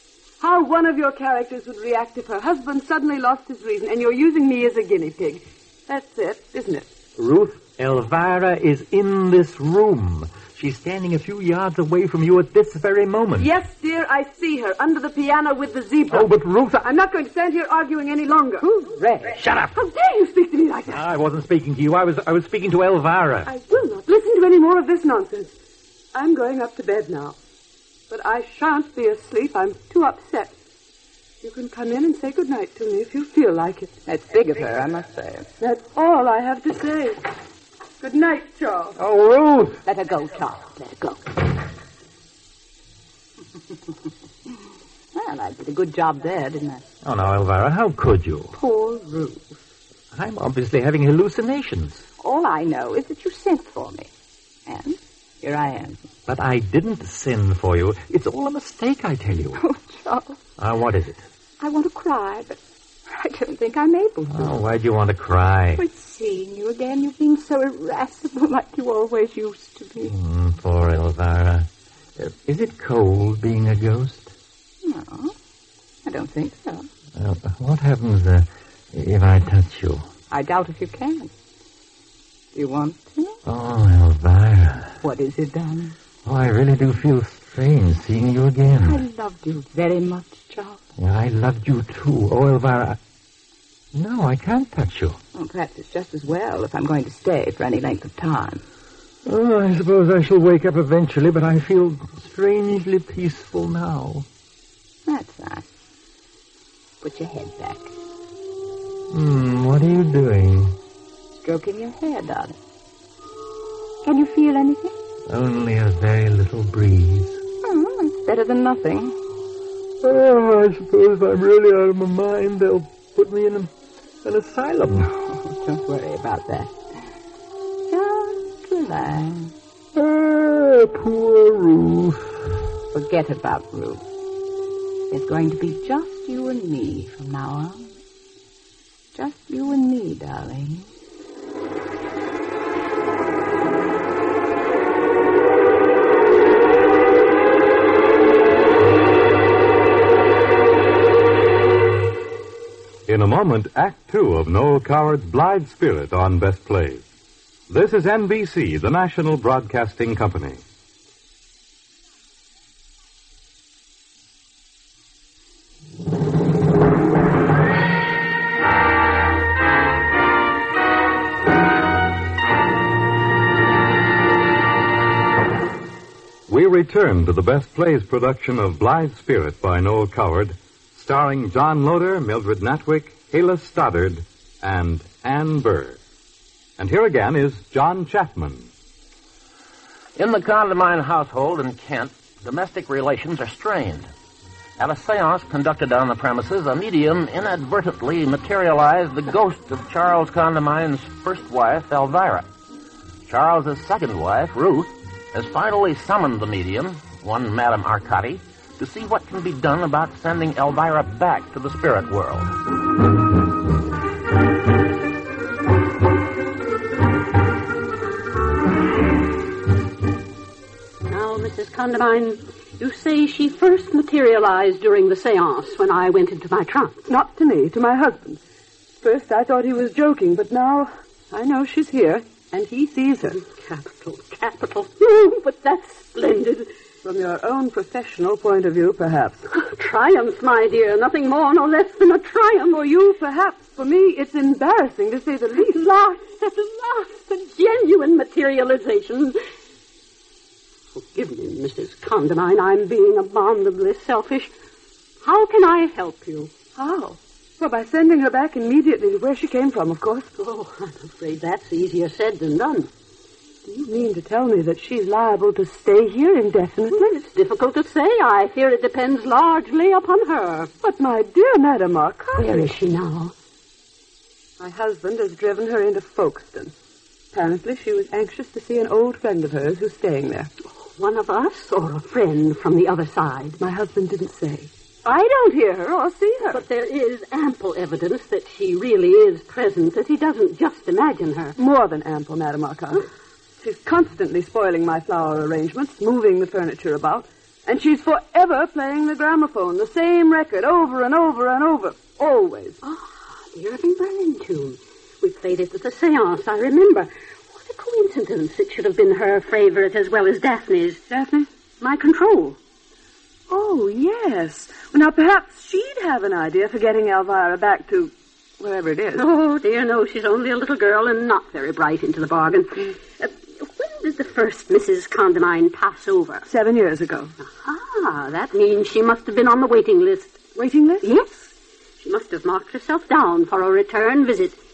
How one of your characters would react if her husband suddenly lost his reason and you're using me as a guinea pig. That's it, isn't it? Ruth, Elvira is in this room. She's standing a few yards away from you at this very moment. Yes, dear, I see her under the piano with the zebra. Hmm. Oh, but Ruth, I- I'm not going to stand here arguing any longer. Who's Red? Shut up. How dare you speak to me like that? I wasn't speaking to you. I was I was speaking to Elvira. I will not listen to any more of this nonsense. I'm going up to bed now. But I shan't be asleep. I'm too upset. You can come in and say good night to me if you feel like it. That's big of her, I must say. That's all I have to say. Good night, Charles. Oh, Ruth! Let her go, Charles. Let her go. well, I did a good job there, didn't I? Oh now, Elvira, how could you? Poor Ruth. I'm obviously having hallucinations. All I know is that you sent for me. And here I am. But I didn't sin for you. It's all a mistake, I tell you. Oh, Charles, Ah, what is it? I want to cry, but I don't think I'm able to. Oh, why do you want to cry? It's seeing you again. You've been so irascible like you always used to be. Hmm, poor Elvira. Uh, Is it cold being a ghost? No, I don't think so. Uh, what happens uh, if I touch you? I doubt if you can. Do you want to? Oh, Elvira. What is it, darling? Oh, I really do feel strange seeing you I again. loved you very much, Charles. Yeah, I loved you too. Oh, Elvira. I- No, I can't touch you. Well, perhaps it's just as well if I'm going to stay for any length of time. Oh, I suppose I shall wake up eventually, but I feel strangely peaceful now. That's nice. Put your head back. Hmm, what are you doing? Stroking your hair, darling. Can you feel anything? Only a very little breeze. Oh, it's better than nothing. Oh, I suppose I'm really out of my mind. They'll put me in a, an asylum. Don't worry about that. Just relax. Ah, poor Ruth. Forget about Ruth. It's going to be just you and me from now on. Just you and me, darling. In a moment, Act Two of Noel Coward's Blithe Spirit on Best Plays. This is NBC, the national broadcasting company. We return to the Best Plays production of Blithe Spirit by Noel Coward, starring John Loder, Mildred Natwick, Hala Stoddard, and Ann Burr. And here again is John Chapman. In the Condamine household in Kent, domestic relations are strained. At a seance conducted on the premises, a medium inadvertently materialized the ghost of Charles Condamine's first wife, Elvira. Charles's second wife, Ruth, has finally summoned the medium, one Madame Arcati, to see what can be done about sending Elvira back to the spirit world. Now, Mrs. Condamine, you say she first materialized during the seance when I went into my trance. Not to me, to my husband. First I thought he was joking, but now I know she's here, and he sees her. Capital, capital. but that's splendid. From your own professional point of view, perhaps. Triumph, my dear. Nothing more nor less than a triumph. For you, perhaps. For me, it's embarrassing to say the At least. last, at last, a genuine materialization. Forgive me, Mrs. Condamine. I'm being abominably selfish. How can I help you? How? Well, by sending her back immediately to where she came from, of course. Oh, I'm afraid that's easier said than done. Do you mean to tell me that she's liable to stay here indefinitely? It's difficult to say. I fear it depends largely upon her. But, my dear Madame Arcade. Where is she now? My husband has driven her into Folkestone. Apparently, she was anxious to see an old friend of hers who's staying there. One of us or a friend from the other side? My husband didn't say. I don't hear her or see her. But there is ample evidence that she really is present, that he doesn't just imagine her. More than ample, Madame Arcade. She's constantly spoiling my flower arrangements, moving the furniture about, And she's forever playing the gramophone, the same record over and over and over, always. Ah. The Irving Berlin tune. We played it at the seance, I remember. What a coincidence. It should have been her favorite as well as Daphne's. Daphne? My control. Oh, yes. Well, now perhaps she'd have an idea for getting Elvira back to wherever it is. Oh, dear, no. She's only a little girl and not very bright into the bargain. Mm. Uh, when did the first Mrs. Condamine pass over? Seven years ago. Ah, that means she must have been on the waiting list. Waiting list? Yes. She must have marked herself down for a return visit.